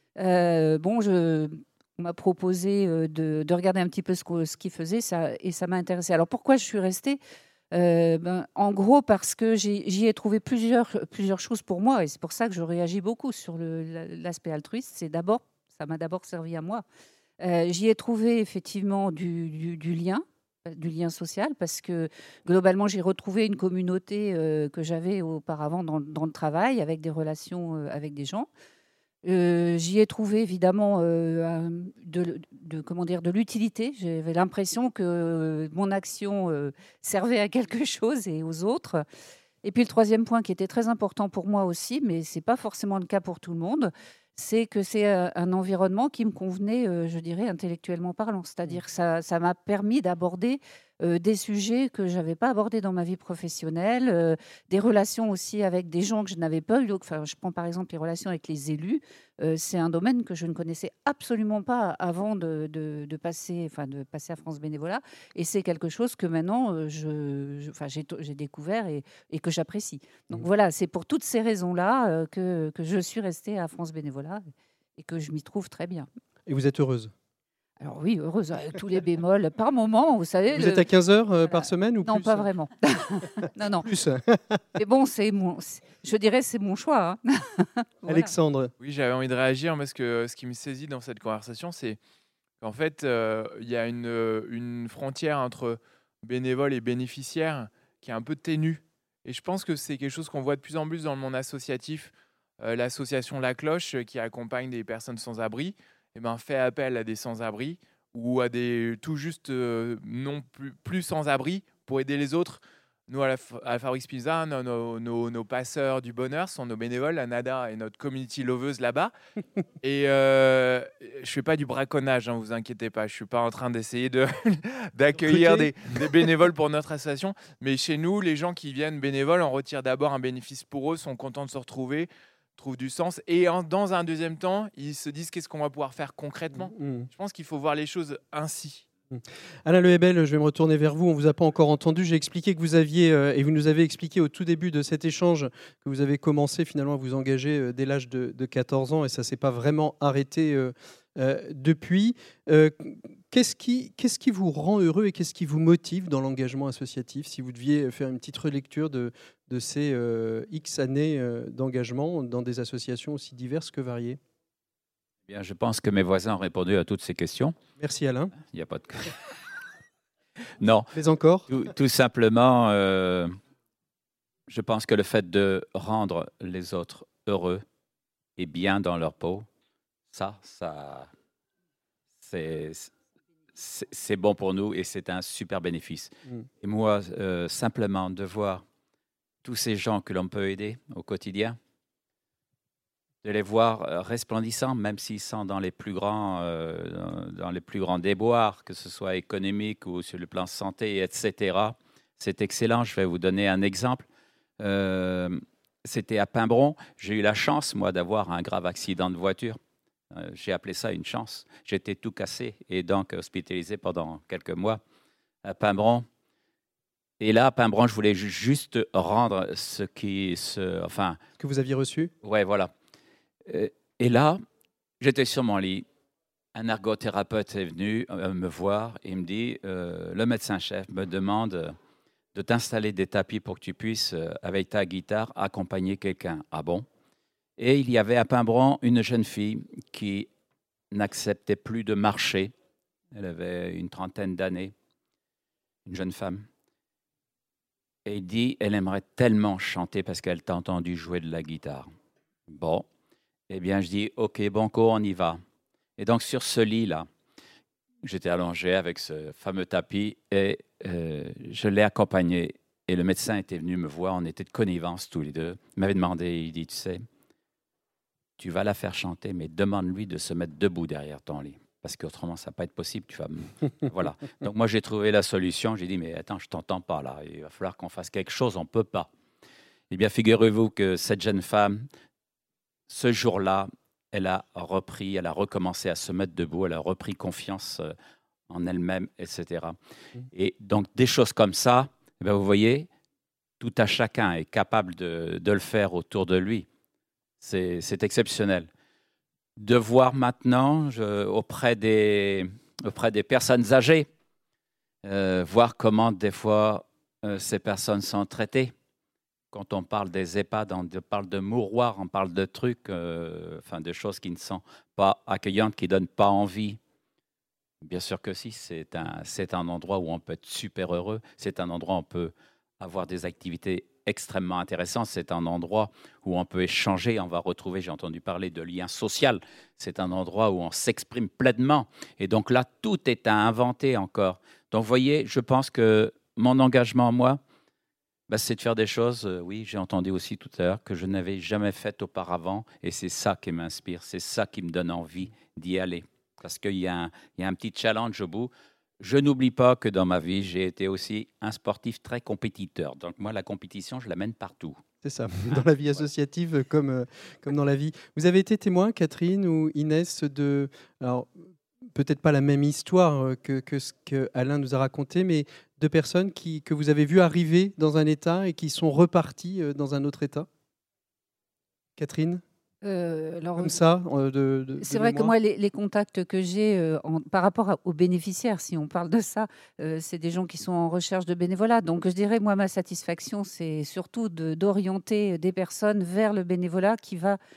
Euh, bon, je, on m'a proposé euh, de, de regarder un petit peu ce ce qu'ils faisaient, ça, et ça m'a intéressé. Alors pourquoi je suis restée? Euh, ben, En gros, parce que j'y ai trouvé plusieurs, choses pour moi, et c'est pour ça que je réagis beaucoup sur l'aspect altruiste. C'est d'abord, ça m'a d'abord servi à moi. Euh, J'y ai trouvé effectivement du, lien, du lien social, parce que globalement, j'ai retrouvé une communauté euh, que j'avais auparavant dans, le travail, avec des relations avec des gens. Euh, J'y ai trouvé évidemment euh, de, de- comment dire, de l'utilité. J'avais l'impression que mon action euh, servait à quelque chose et aux autres. Et puis le troisième point qui était très important pour moi aussi, mais c'est pas forcément le cas pour tout le monde, c'est que c'est euh, un environnement qui me convenait, euh, je dirais, intellectuellement parlant. C'est-à-dire que ça ça m'a permis d'aborder euh, des sujets que je n'avais pas abordés dans ma vie professionnelle, euh, des relations aussi avec des gens que je n'avais pas eu. Enfin, je prends par exemple les relations avec les élus. Euh, c'est un domaine que je ne connaissais absolument pas avant de, de- de passer, enfin, de passer à France Bénévolat. Et c'est quelque chose que maintenant, je, je- enfin, j'ai j'ai découvert et, et que j'apprécie. Donc Mhm. voilà, c'est pour toutes ces raisons-là que, que je suis restée à France Bénévolat et que je m'y trouve très bien. Et vous êtes heureuse? Alors oui, heureuse, avec tous les bémols. Par moment, vous savez. Vous le- êtes à 15 heures euh, voilà. par semaine ou Non, plus pas vraiment. non, non. Plus. Mais bon, c'est mon, je dirais c'est mon choix. hein. Voilà. Alexandre, Oui, j'avais envie de réagir parce que ce qui me saisit dans cette conversation, c'est qu'en fait, euh, il y a une, euh, une frontière entre bénévole et bénéficiaire qui est un peu ténue. Et je pense que c'est quelque chose qu'on voit de plus en plus dans le monde associatif. Euh, L'association La Cloche, euh, qui accompagne des personnes sans abri, eh ben, fait appel à des sans-abri ou à des tout juste euh, non plus, plus sans-abri pour aider les autres. Nous, à la, à la Fabrique Pizza, nos, nos- nos- nos passeurs du bonheur sont nos bénévoles. La Nada est notre community loveuse là-bas. Et euh, je fais pas du braconnage, hein, vous inquiétez pas. Je suis pas en train d'essayer de d'accueillir des, Recruter. des bénévoles pour notre association. Mais chez nous, les gens qui viennent bénévoles, on retire d'abord un bénéfice pour eux, sont contents de se retrouver, trouvent du sens. Et en- dans un deuxième temps, ils se disent qu'est-ce qu'on va pouvoir faire concrètement? Mm. Je pense qu'il faut voir les choses ainsi. Alain Lehebel, je vais me retourner vers vous. On vous a pas encore entendu. J'ai expliqué que vous aviez, euh, et vous nous avez expliqué au tout début de cet échange, que vous avez commencé finalement à vous engager euh, dès l'âge de, de 14 ans, et ça s'est pas vraiment arrêté euh, depuis. Qu'est-ce qui, vous rend heureux et qu'est-ce qui vous motive dans l'engagement associatif? Si vous deviez faire une petite relecture de, ces X années d'engagement dans des associations aussi diverses que variées. Bien, je pense que mes voisins ont répondu à toutes ces questions. Merci Alain. Il n'y a pas de. non, Mais encore tout, tout simplement, euh, je pense que le fait de rendre les autres heureux et bien dans leur peau, ça, ça, c'est bon pour nous et c'est un super bénéfice. Mm. Et moi, euh, simplement de voir tous ces gens que l'on peut aider au quotidien, de les voir euh, resplendissants, même s'ils sont dans les plus grands, euh, dans- les plus grands déboires, que ce soit économique ou sur le plan santé, etc. C'est excellent. Je vais vous donner un exemple. Euh, C'était à Pimbron. J'ai eu la chance, moi, d'avoir un grave accident de voiture. Euh, J'ai appelé ça une chance. J'étais tout cassé et donc hospitalisé pendant quelques mois à Pimbron. Et là, à Pimbron, je voulais ju- juste rendre ce qui. Enfin, que vous aviez reçu? Ouais, voilà. Euh, Et là, j'étais sur mon lit. Un ergothérapeute est venu euh, me voir et me dit euh, le médecin-chef me demande de t'installer des tapis pour que tu puisses, avec ta guitare, accompagner quelqu'un. Ah bon? Et il y avait à Pimbron une jeune fille qui n'acceptait plus de marcher. Elle avait une trentaine d'années, une jeune femme. Et il dit, elle aimerait tellement chanter parce qu'elle t'a entendu jouer de la guitare. Bon, eh bien, je dis, OK, banco, on y va. Et donc, sur ce lit-là, j'étais allongé avec ce fameux tapis et euh, je l'ai accompagné. Et le médecin était venu me voir, on était de connivence tous les deux. Il m'avait demandé, il dit, tu sais, tu vas la faire chanter, mais demande-lui de se mettre debout derrière ton lit. Parce qu'autrement, ça ne va pas être possible. Tu vas... voilà. Donc, moi, j'ai trouvé la solution. J'ai dit, mais attends, je t'entends pas là. Il va falloir qu'on fasse quelque chose. On ne peut pas. Eh bien, figurez-vous que cette jeune femme, ce jour-là, elle a repris, elle a recommencé à se mettre debout, elle a repris confiance euh, en elle-même, etc. Et donc, des choses comme ça, eh bien, vous voyez, tout à chacun est capable de, de le faire autour de lui. C'est c'est exceptionnel. De voir maintenant je- auprès, des, auprès des personnes âgées, euh, voir comment des fois euh, ces personnes sont traitées quand on parle des EHPAD, on parle de mouroirs, on parle de trucs, euh, enfin de choses qui ne sont pas accueillantes, qui ne donnent pas envie. Bien sûr que si, c'est un, un endroit où on peut être super heureux, c'est un endroit où on peut avoir des activités extrêmement intéressantes, c'est un endroit où on peut échanger, on va retrouver, j'ai entendu parler de lien social, c'est un endroit où on s'exprime pleinement. Et donc là, tout est à inventer encore. Donc vous voyez, je pense que mon engagement, moi, bah, c'est de faire des choses, euh, oui, j'ai entendu aussi tout à l'heure, que je n'avais jamais faites auparavant. Et c'est ça qui m'inspire, c'est ça qui me donne envie d'y aller. Parce qu'il y, a un- il y a un petit challenge au bout. Je n'oublie pas que dans ma vie, j'ai été aussi un sportif très compétiteur. Donc moi, la compétition, je l'amène partout. C'est ça, dans la vie associative euh, comme, euh, comme dans la vie. Vous avez été témoin, Catherine ou Inès, de. Alors, peut-être pas la même histoire euh, que, que ce que Alain nous a raconté, mais de personnes qui, que vous avez vues arriver dans un état et qui sont reparties euh, dans un autre état. Catherine? Euh, alors, Comme ça de, de- C'est de vrai que moi, les, les contacts que j'ai euh, par rapport à- aux bénéficiaires, si on parle de ça, euh, c'est des gens qui sont en recherche de bénévolat. Donc, je dirais, moi, ma satisfaction, c'est surtout d'orienter des personnes vers le bénévolat qui va,